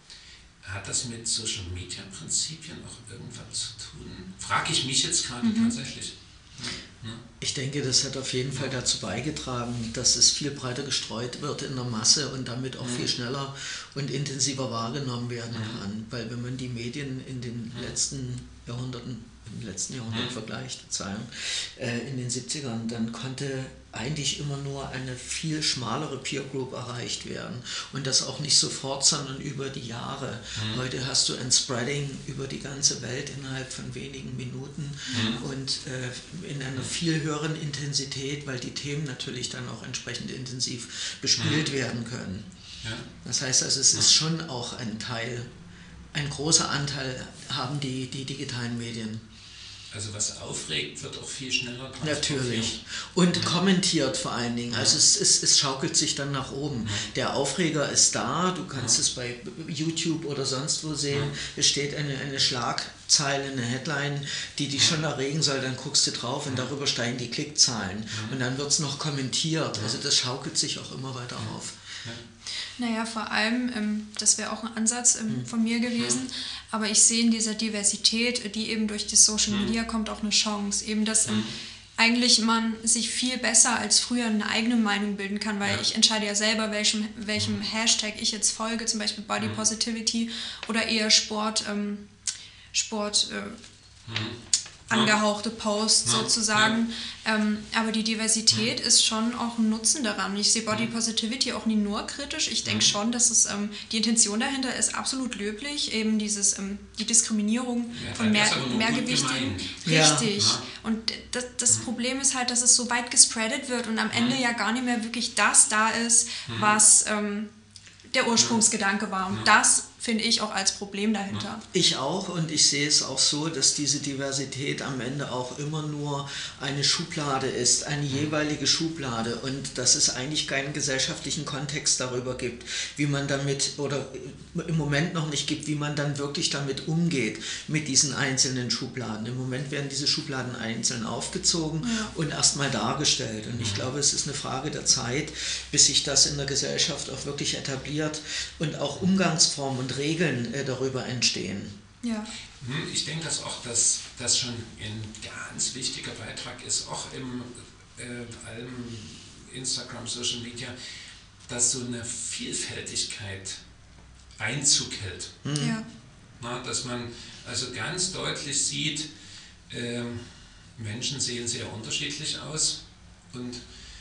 Hat das mit Social Media Prinzipien auch irgendwas zu tun? Frage ich mich jetzt gerade Mhm. tatsächlich. Ich denke, das hat auf jeden Fall dazu beigetragen, dass es viel breiter gestreut wird in der Masse und damit auch viel schneller und intensiver wahrgenommen werden kann. Weil wenn man die Medien in den letzten Jahrhunderten, im letzten Jahrhundert vergleicht, Zahlen, äh, in den 70ern, dann konnte eigentlich immer nur eine viel schmalere Peer Group erreicht werden. Und das auch nicht sofort, sondern über die Jahre. Heute hast du ein Spreading über die ganze Welt innerhalb von wenigen Minuten und äh, in einer viel höheren Intensität, weil die Themen natürlich dann auch entsprechend intensiv bespielt werden können. Ja? Das heißt also, es ist schon auch ein Teil, ein großer Anteil haben die, die digitalen Medien. Also was aufregt, wird auch viel schneller Natürlich. Und kommentiert vor allen Dingen. Also es, es, es schaukelt sich dann nach oben. Der Aufreger ist da, du kannst es bei YouTube oder sonst wo sehen. Es steht eine, eine Schlagzeile, eine Headline, die dich schon erregen soll, dann guckst du drauf und darüber steigen die Klickzahlen. Und dann wird es noch kommentiert. Also das schaukelt sich auch immer weiter auf. Naja, vor allem, ähm, das wäre auch ein Ansatz ähm, Hm. von mir gewesen, aber ich sehe in dieser Diversität, die eben durch die Social Hm. Media kommt, auch eine Chance. Eben, dass ähm, eigentlich man sich viel besser als früher eine eigene Meinung bilden kann, weil Ja. Ich entscheide ja selber, welchem, welchem Hashtag ich jetzt folge, zum Beispiel Body Positivity oder eher Sport, ähm, Sport. Äh, angehauchte Posts Ja, sozusagen. Ähm, aber die Diversität ist schon auch ein Nutzen daran. Ich sehe Body Positivity auch nie nur kritisch. Ich denke schon, dass es ähm, die Intention dahinter ist absolut löblich, eben dieses ähm, die Diskriminierung Ja, von mehr, Mehrgewichtigen. Ja. Richtig. Ja. Und das, das Problem ist halt, dass es so weit gespreadet wird und am Ende ja gar nicht mehr wirklich das da ist, was ähm, der Ursprungsgedanke war. Und das finde ich auch als Problem dahinter. Ich auch und ich sehe es auch so, dass diese Diversität am Ende auch immer nur eine Schublade ist, eine jeweilige Schublade und dass es eigentlich keinen gesellschaftlichen Kontext darüber gibt, wie man damit oder im Moment noch nicht gibt, wie man dann wirklich damit umgeht mit diesen einzelnen Schubladen. Im Moment werden diese Schubladen einzeln aufgezogen und erstmal dargestellt. Und ich glaube, es ist eine Frage der Zeit, bis sich das in der Gesellschaft auch wirklich etabliert und auch Umgangsformen und Regeln äh, darüber entstehen. Ja. Hm, Ich denke, dass auch das, das schon ein ganz wichtiger Beitrag ist, auch im äh, allem Instagram, Social Media, dass so eine Vielfältigkeit Einzug hält. Ja. Na, dass man also ganz deutlich sieht, ähm, Menschen sehen sehr unterschiedlich aus und